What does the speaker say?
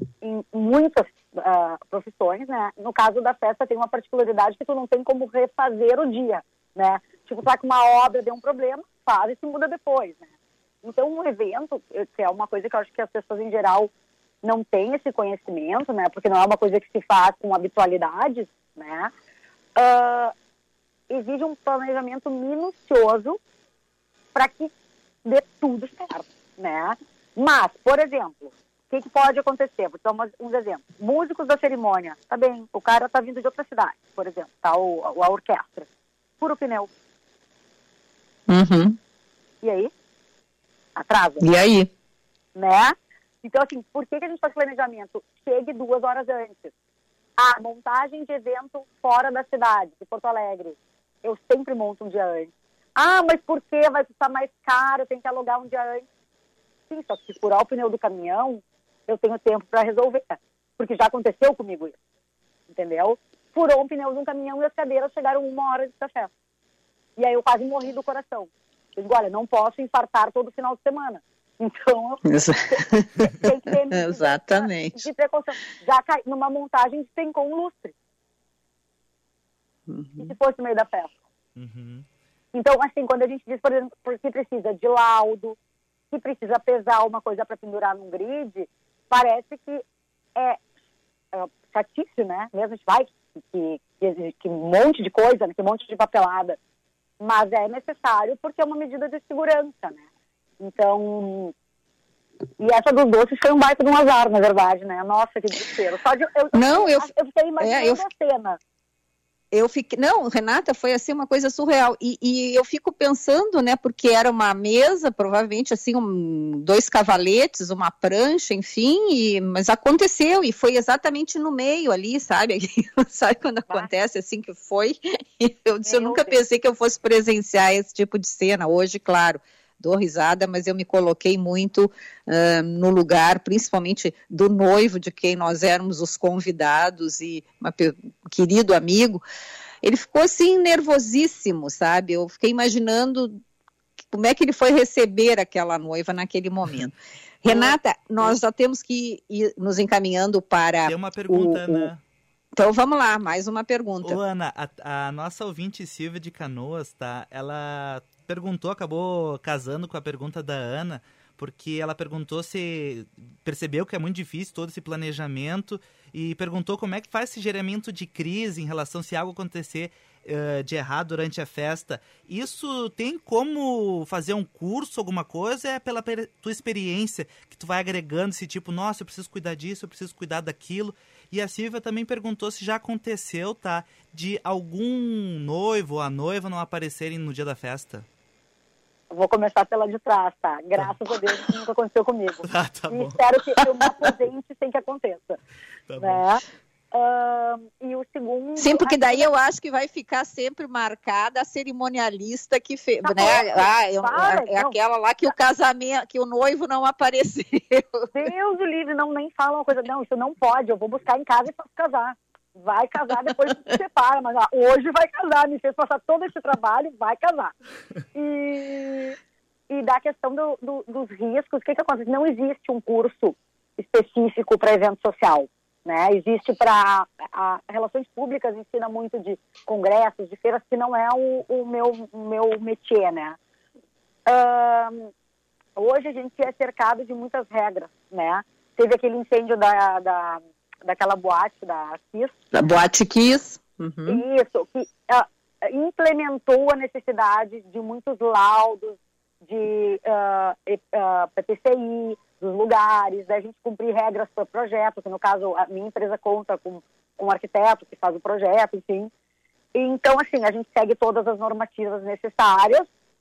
em muitas uh, profissões, né? No caso da festa tem uma particularidade que tu não tem como refazer o dia, né? Tipo, tá com uma obra, deu um problema, faz e se muda depois, né? Então, um evento, que é uma coisa que eu acho que as pessoas em geral não têm esse conhecimento, né? Porque não é uma coisa que se faz com habitualidade, né? Uh, exige um planejamento minucioso para que dê tudo certo, né? Mas, por exemplo, o que, que, pode acontecer? Vou tomar uns exemplos. Músicos da cerimônia, tá bem, o cara tá vindo de outra cidade, por exemplo, tá? O, a orquestra. Fura o pneu. Uhum. E aí? Atrasa. E aí? Né? Então, assim, por que, que a gente faz planejamento? Chegue duas horas antes. Ah, montagem de evento fora da cidade, de Porto Alegre. Eu sempre monto um dia antes. Ah, mas por que vai custar mais caro? Tem que alugar um dia antes sim, só que se furar o pneu do caminhão, eu tenho tempo para resolver. Porque já aconteceu comigo isso. Entendeu? Furou um pneu de um caminhão e as cadeiras chegaram uma hora de café. E aí eu quase morri do coração. Eu digo, olha, não posso infartar todo final de semana. Então, tem que ter Exatamente. de precaução. Já cai numa montagem tem com um lustre. Uhum. E se fosse no meio da festa? Uhum. Então, assim, quando a gente diz, por exemplo, que precisa de laudo, que precisa pesar uma coisa para pendurar num grid, parece que é, é chatice, né? Mesmo a gente vai que, que, que, um monte de coisa, né? que um monte de papelada, mas é necessário porque é uma medida de segurança, né? Então, e essa dos doces foi um baita de um azar, na verdade, né? Nossa, que desespero. Só de, eu, Não, eu, eu fiquei imaginando é, eu, a cena eu fiquei. Não, Renata, foi assim uma coisa surreal. E, e, eu fico pensando, né, porque era uma mesa, provavelmente assim, um, dois cavaletes, uma prancha, enfim, e, mas aconteceu e foi exatamente no meio ali, sabe? sabe quando acontece assim que foi? Eu, disse, eu nunca pensei que eu fosse presenciar esse tipo de cena. Hoje, claro, dou risada, mas eu me coloquei muito uh, no lugar, principalmente do noivo, de quem nós éramos os convidados e um querido amigo. Ele ficou assim nervosíssimo, sabe? Eu fiquei imaginando como é que ele foi receber aquela noiva naquele momento. Renata, nós já temos que ir nos encaminhando para. Tem uma pergunta, o, Ana. Então vamos lá, mais uma pergunta. Ô, Ana, a, a, nossa ouvinte Silvia de Canoas, tá? Ela perguntou, acabou casando com a pergunta da Ana, porque ela perguntou se percebeu que é muito difícil todo esse planejamento e perguntou como é que faz esse gerenciamento de crise em relação se algo acontecer uh, de errado durante a festa. Isso tem como fazer um curso, alguma coisa? É pela tua experiência que tu vai agregando esse tipo, nossa, eu preciso cuidar disso, eu preciso cuidar daquilo. E a Silvia também perguntou se já aconteceu, tá, de algum noivo ou a noiva não aparecerem no dia da festa. Vou começar pela de trás, tá? Graças tá a Deus isso nunca aconteceu comigo. Ah, tá e espero que eu me aposente sem que aconteça. Tá né? Uh, e o segundo. Sim, porque daí eu acho que vai ficar sempre marcada a cerimonialista que fez. Tá né? Ah, eu, para, é não. aquela lá que o casamento, que o noivo não apareceu. Deus do livre, não nem fala uma coisa. Não, isso não pode. Eu vou buscar em casa e posso casar. Vai casar, depois se separa, mas ah, hoje vai casar, me fez passar todo esse trabalho, vai casar. E da questão do, do, dos riscos, o que, que acontece? Não existe um curso específico para evento social né? Existe para relações públicas ensina muito de congressos, de feiras que não é o, o meu o meu métier, né? Uh, hoje a gente é cercado de muitas regras, né? Teve aquele incêndio da, da daquela boate da Kiss. Da boate Kiss. Uhum. Isso, que uh, implementou a necessidade de muitos laudos de uh, uh, PPCI, dos lugares, da gente cumprir regras para projeto, que no caso a minha empresa conta com, com um arquiteto que faz o projeto, enfim. Então, assim, a gente segue todas as normativas necessárias,